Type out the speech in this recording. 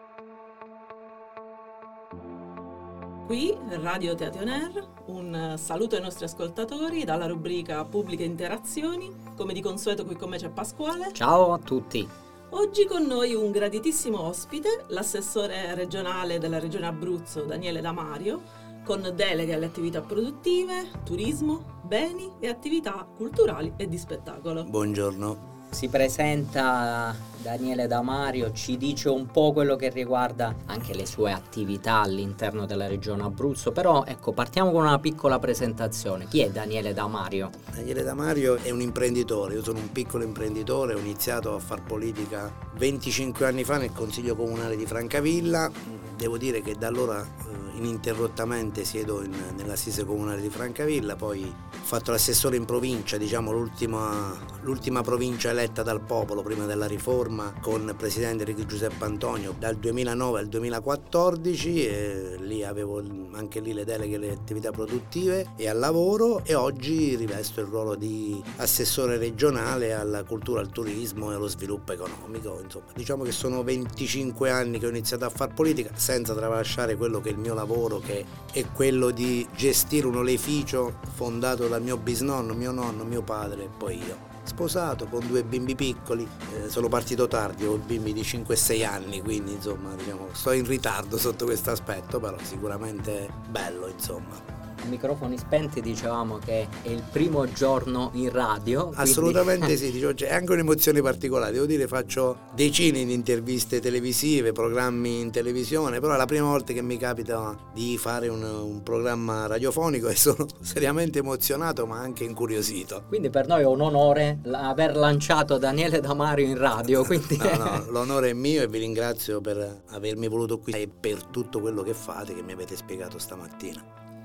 Qui Radio Teatro Air, un saluto ai nostri ascoltatori dalla rubrica Pubbliche Interazioni. Come di consueto qui con me c'è Pasquale. Ciao a tutti. Oggi con noi un graditissimo ospite, l'assessore regionale della regione Abruzzo Daniele Damario, con deleghe alle attività produttive, turismo, beni e attività culturali e di spettacolo. Buongiorno si presenta Daniele Damario, ci dice un po' quello che riguarda anche le sue attività all'interno della regione Abruzzo, però ecco partiamo con una piccola presentazione. Chi è Daniele Damario? Daniele Damario è un imprenditore, io sono un piccolo imprenditore, ho iniziato a far politica 25 anni fa nel Consiglio Comunale di Francavilla, devo dire che da allora eh, ininterrottamente siedo in, nell'assise comunale di Francavilla, poi ho fatto l'assessore in provincia, diciamo l'ultima, l'ultima provincia eletta dal popolo prima della riforma con il presidente Enrico Giuseppe Antonio dal 2009 al 2014 e lì avevo anche lì le deleghe alle attività produttive e al lavoro e oggi rivesto il ruolo di assessore regionale alla cultura, al turismo e allo sviluppo economico. Insomma, diciamo che sono 25 anni che ho iniziato a fare politica senza tralasciare quello che è il mio lavoro che è quello di gestire un oleficio fondato dal mio bisnonno, mio nonno, mio padre e poi io. Sposato con due bimbi piccoli, eh, sono partito tardi, ho bimbi di 5-6 anni, quindi insomma diciamo, sto in ritardo sotto questo aspetto, però sicuramente bello insomma microfoni spenti dicevamo che è il primo giorno in radio. Quindi... Assolutamente sì, diciamo, c'è anche un'emozione particolare, devo dire faccio decine di interviste televisive, programmi in televisione, però è la prima volta che mi capita di fare un, un programma radiofonico e sono seriamente emozionato ma anche incuriosito. Quindi per noi è un onore aver lanciato Daniele Damario in radio. Quindi... no, no, l'onore è mio e vi ringrazio per avermi voluto qui e per tutto quello che fate che mi avete spiegato stamattina